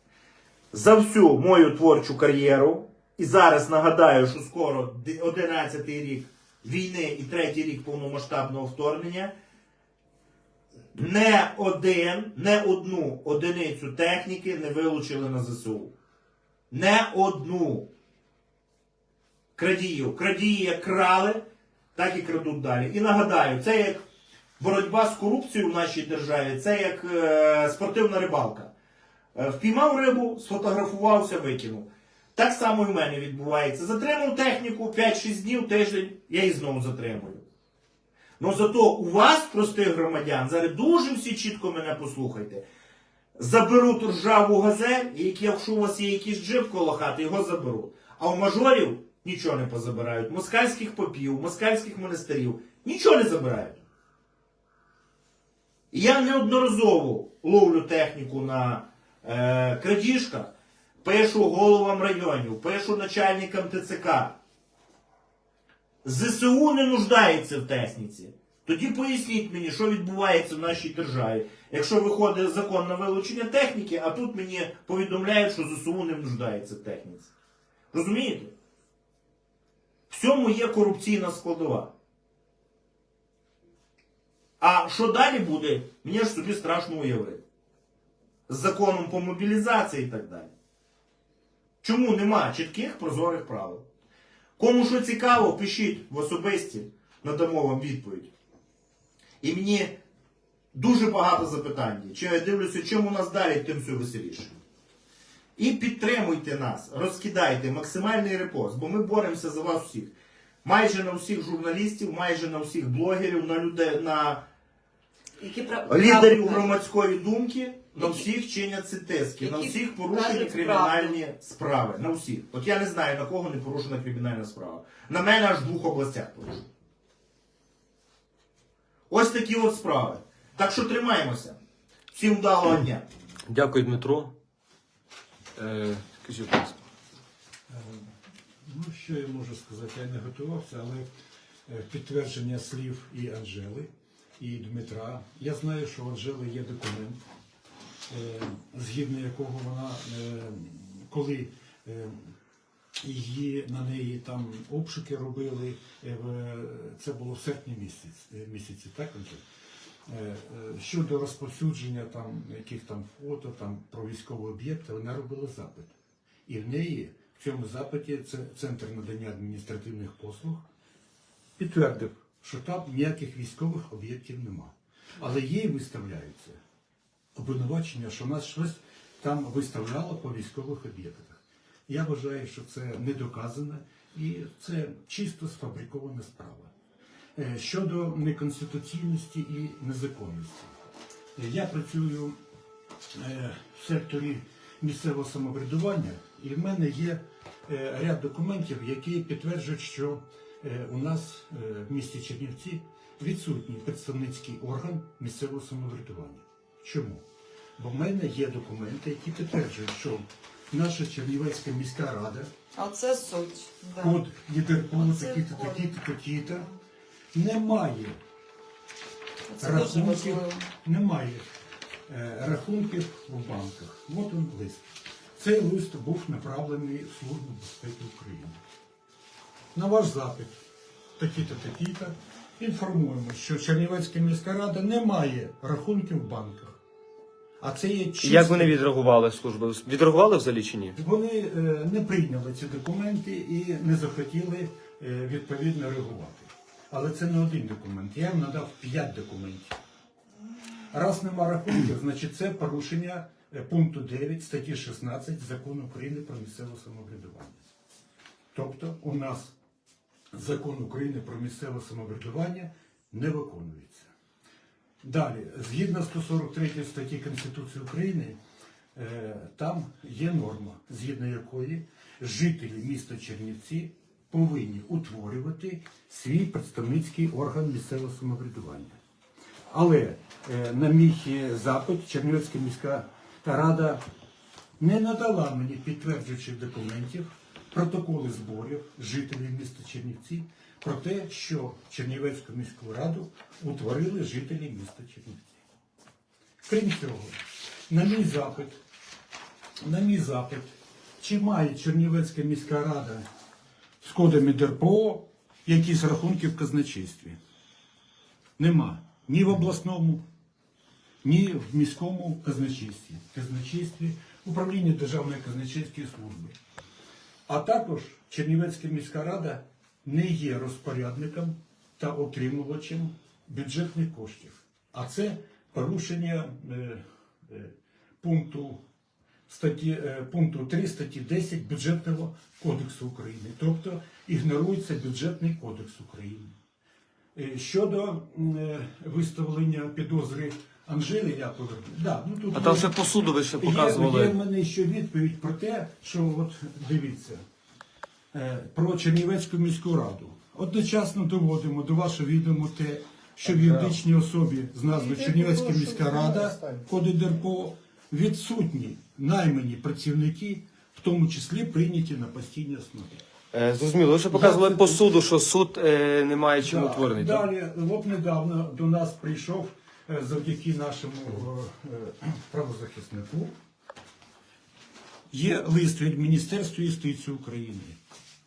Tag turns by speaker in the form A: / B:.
A: За всю мою творчу кар'єру, і зараз нагадаю, що скоро 11-й рік війни і третій рік повномасштабного вторгнення, не один, не одну одиницю техніки не вилучили на ЗСУ. Не одну. Крадіїв. Крадії як крали, так і крадуть далі. І нагадаю, це як боротьба з корупцією в нашій державі, це як е, спортивна рибалка. Е, Впіймав рибу, сфотографувався, викинув. Так само і в мене відбувається. Затримав техніку 5-6 днів, тиждень, я її знову затримую. Ну зато у вас, простих громадян, зараз дуже всі чітко мене послухайте. Заберуть ржаву газель, і якщо у вас є якийсь джип коло хати, його заберуть. А у мажорів нічого не позабирають. Москальських попів, москальських монастирів нічого не забирають. Я неодноразово ловлю техніку на е, крадіжках, пишу головам районів, пишу начальникам ТЦК. ЗСУ не нуждається в техніці. Тоді поясніть мені, що відбувається в нашій державі. Якщо виходить закон на вилучення техніки, а тут мені повідомляють, що ЗСУ не нуждається в техніці. Розумієте? В цьому є корупційна складова. А що далі буде, мені ж собі страшно уявити. З законом по мобілізації і так далі. Чому нема чітких прозорих правил? Кому що цікаво, пишіть в особисті, надамо вам відповідь. І мені дуже багато запитань. Чи я дивлюся, чим у нас далі, тим все веселіше. І підтримуйте нас, розкидайте максимальний репост, бо ми боремося за вас всіх. Майже на всіх журналістів, майже на всіх блогерів, на людей, на
B: Які пра-
A: лідерів громадської думки, на
B: Які-
A: всіх чиняться тиски, на
B: які
A: всіх порушені
B: кажуть
A: кримінальні справи. На всіх. От я не знаю, на кого не порушена кримінальна справа. На мене аж в двох областях порушена. Ось такі от справи. Так що тримаємося. Всім вдалого дня.
C: Дякую, Дмитро. Е, скажіть, будь ласка.
D: Е, Ну, що я можу сказати? Я не готувався, але е, підтвердження слів і Анжели, і Дмитра. Я знаю, що у Анжели є документ, е, згідно якого вона, е, коли е, її на неї там обшуки робили, це було в серпні місяць, місяці, так, Щодо розповсюдження там яких там фото там про військові об'єкти, вона робила запит. І в неї в цьому запиті це центр надання адміністративних послуг підтвердив, що там ніяких військових об'єктів нема. Але їй виставляється обвинувачення, що нас щось там виставляло по військових об'єктах. Я вважаю, що це недоказане і це чисто сфабрикована справа. Е, Щодо неконституційності і незаконності. Е, Я працюю е, в секторі місцевого самоврядування, і в мене є ряд документів, які підтверджують, що у нас е, в місті Чернівці відсутній представницький орган місцевого самоврядування. Чому? Бо в мене є документи, які підтверджують, що наша Чернівецька міська рада
B: Оце суть. Да.
D: код
B: Оце
D: такі-то,
B: код.
D: такі-то, такі-то, немає
B: Це дуже
D: рахунків,
B: важливо.
D: немає е, рахунків в банках. От он лист. Цей лист був направлений в Службу безпеки України. На ваш запит, такі-то, такі-то, інформуємо, що Чернівецька міська рада не має рахунків в банках. А це є чисто...
C: Як вони відреагували служби? Відреагували взагалі чи ні?
D: Вони е, не прийняли ці документи і не захотіли е, відповідно реагувати. Але це не один документ. Я їм надав 5 документів. Раз нема рахунків, значить це порушення е, пункту 9 статті 16 Закону України про місцеве самоврядування. Тобто у нас закон України про місцеве самоврядування не виконується. Далі, згідно 143 статті Конституції України, е, там є норма, згідно якої жителі міста Чернівці повинні утворювати свій представницький орган місцевого самоврядування. Але е, на мій запит Чернівецька міська рада не надала мені підтверджуючих документів, протоколи зборів жителів міста Чернівці про те, що Чернівецьку міську раду утворили жителі міста Чернівці. Крім цього, на мій запит, на мій запит, чи має Чернівецька міська рада з кодами ДРПО якісь рахунки в казначействі? Нема. Ні в обласному, ні в міському казначействі. Казначействі управління Державної казначейської служби. А також Чернівецька міська рада не є розпорядником та отримувачем бюджетних коштів. А це порушення е, е, пункту, статті, е, пункту 3 статті 10 бюджетного кодексу України. Тобто ігнорується бюджетний кодекс України. Щодо виставлення підозри Анжели Яковлевни, да, ну тут
C: А там
D: є-
C: ще по суду ви ще
D: Є, є в мене ще відповідь про те, що от дивіться, е, про Чернівецьку міську раду. Одночасно доводимо до вашого відомо те, що в юридичній особі з назвою Чернівецька міська рада, коди ДРПО, відсутні наймані працівники, в тому числі прийняті на постійній основі.
C: Е, Зрозуміло, ви ще показували по суду, що суд е, не має чим
D: Да,
C: утворений. так?
D: Далі, от недавно до нас прийшов завдяки нашому е, е, правозахиснику. Є лист від Міністерства юстиції України,